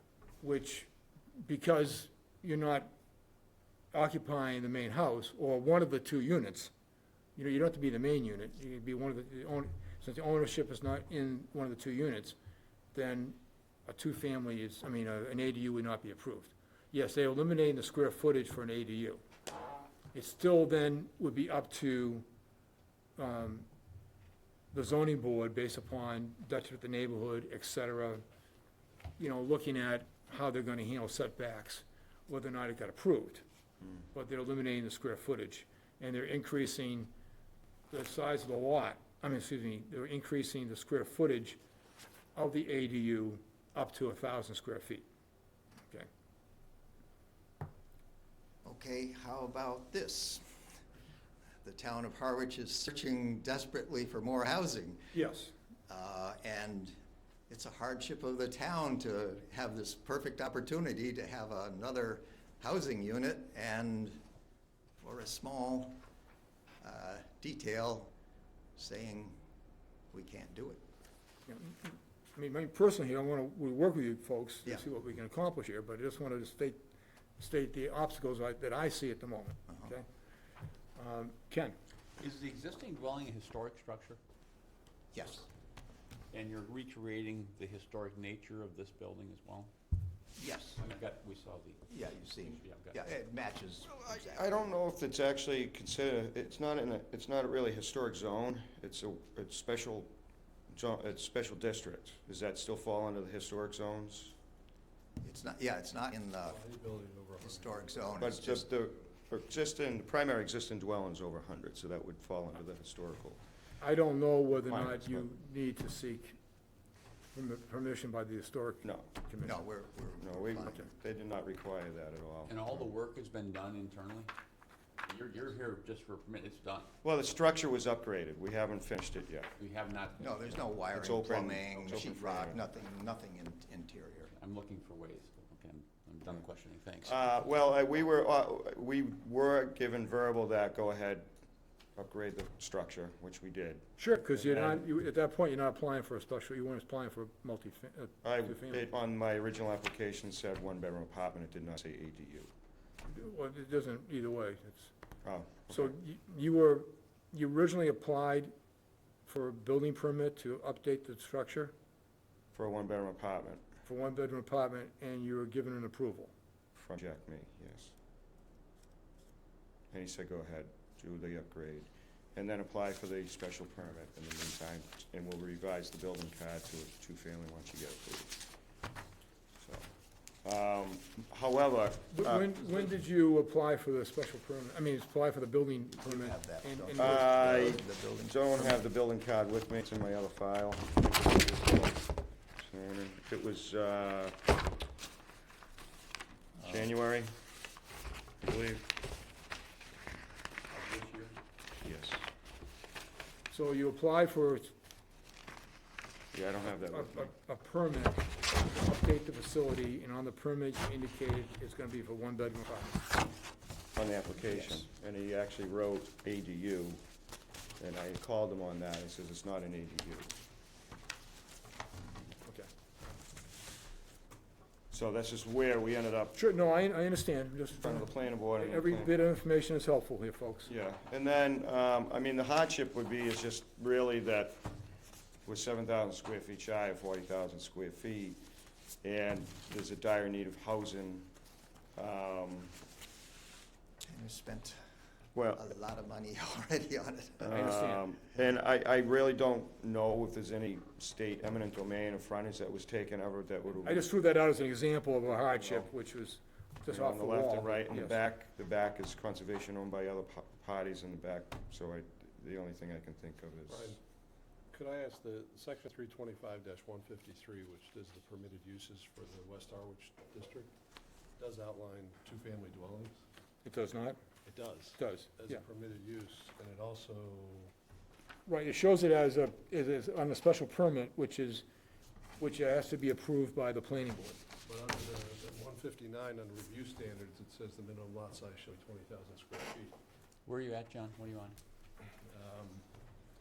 which, because you're not occupying the main house, or one of the two units, you know, you don't have to be the main unit, you could be one of the, the own- since the ownership is not in one of the two units, then a two-family is, I mean, a- an ADU would not be approved. Yes, they're eliminating the square footage for an ADU. It still then would be up to, um, the zoning board based upon detriment to the neighborhood, et cetera, you know, looking at how they're gonna handle setbacks, whether or not it got approved. But they're eliminating the square footage, and they're increasing the size of the lot, I mean, excuse me, they're increasing the square footage of the ADU up to a thousand square feet. Okay, Okay, how about this? The town of Harwich is searching desperately for more housing, yes, uh, and it's a hardship of the town to have this perfect opportunity to have another housing unit, and for a small uh, detail, saying we can't do it. I mean, me personally, I wanna, we work with you folks Yeah. to see what we can accomplish here, but I just wanted to state, state the obstacles I- that I see at the moment, okay? Um, Ken? Is the existing dwelling a historic structure? Yes, And you're recreating the historic nature of this building as well? yes, We've got, we saw the, yeah, you see, Yeah, I've got yeah, it matches. exactly. I don't know if it's actually considered, it's not in a, it's not a really historic zone, it's a, it's special, zo- it's special district. Does that still fall under the historic zones? It's not, yeah, it's not in the historic zone, it's But just, just the existing, the primary existing dwelling's over hundred, so that would fall under the historical. I don't know whether or Fine, not it's you need to seek permi- permission by the historic No, commission. no, we're, we're. no, we're we, fine. they did not require that at all. and all the work has been done internally? You're, you're here just for a permit, it's done. Well, the structure was upgraded, we haven't finished it yet. We have not. No, there's no wiring, open. plumbing, It's open sheetrock, for area. nothing, nothing in- interior. I'm looking for ways. Okay, I'm- I'm done questioning, thanks. Uh, well, uh, we were, uh, we were given verbal that, go ahead, upgrade the structure, which we did. Sure, because you're not, you, at that point, you're not applying for a special, you weren't applying for a multi, I, uh, two-family. it, on my original application said one-bedroom apartment, it did not say ADU. Well, it doesn't, either way, it's, Oh, so you, you were, you originally applied for a building permit to update the structure for a one-bedroom apartment, for one-bedroom apartment, and you were given an approval. from Jack Me, yes. And he said, go ahead, do the upgrade, and then apply for the special permit in the meantime, and we'll revise the building card to a two-family once you get approved. So, um, however, Wh- uh, When, when did you apply for the special permit, I mean, apply for the building permit? have that, and- don't and- we? I The building- don't have the building card with me, it's in my other file. It was, uh, January, I believe. Of This year, Yes. So you applied for Yeah, I don't have that a, with me. a- a permit to update the facility, and on the permit, you indicated it's gonna be for one bedroom apartment. uh, on the application, and he actually wrote ADU, and I called him on that, he says it's not an ADU. Okay. So that's just where we ended up, Sure, no, I, I understand, just, in front of the planning board. and the every plan- bit of information is helpful here, folks. Yeah, and then, um, I mean, the hardship would be is just really that we're seven thousand square feet shy of forty thousand square feet, and there's a dire need of housing. Um, And we spent Well, a lot of money already on it. I understand. Um, And I, I really don't know if there's any state eminent domain or frontage that was taken ever that would. I just threw that out as an example of a hardship, which was just you know, off the wall. On the left and right, and the Yes. back, the back is conservation owned by other pa- parties in the back, so I, the only thing I can think of is, Brian, Could I ask the section three twenty-five one fifty-three, which does the permitted uses for the West Harwich district, does outline two-family dwellings? It does not, it It does, does, as yeah. a permitted use, and it also, Right, it shows it as a, it is on a special permit, which is, which has to be approved by the planning board. but under the, the one fifty-nine, under review standards, it says the minimum lot size shall be twenty thousand square feet. where are you at, John? What are you on? Um,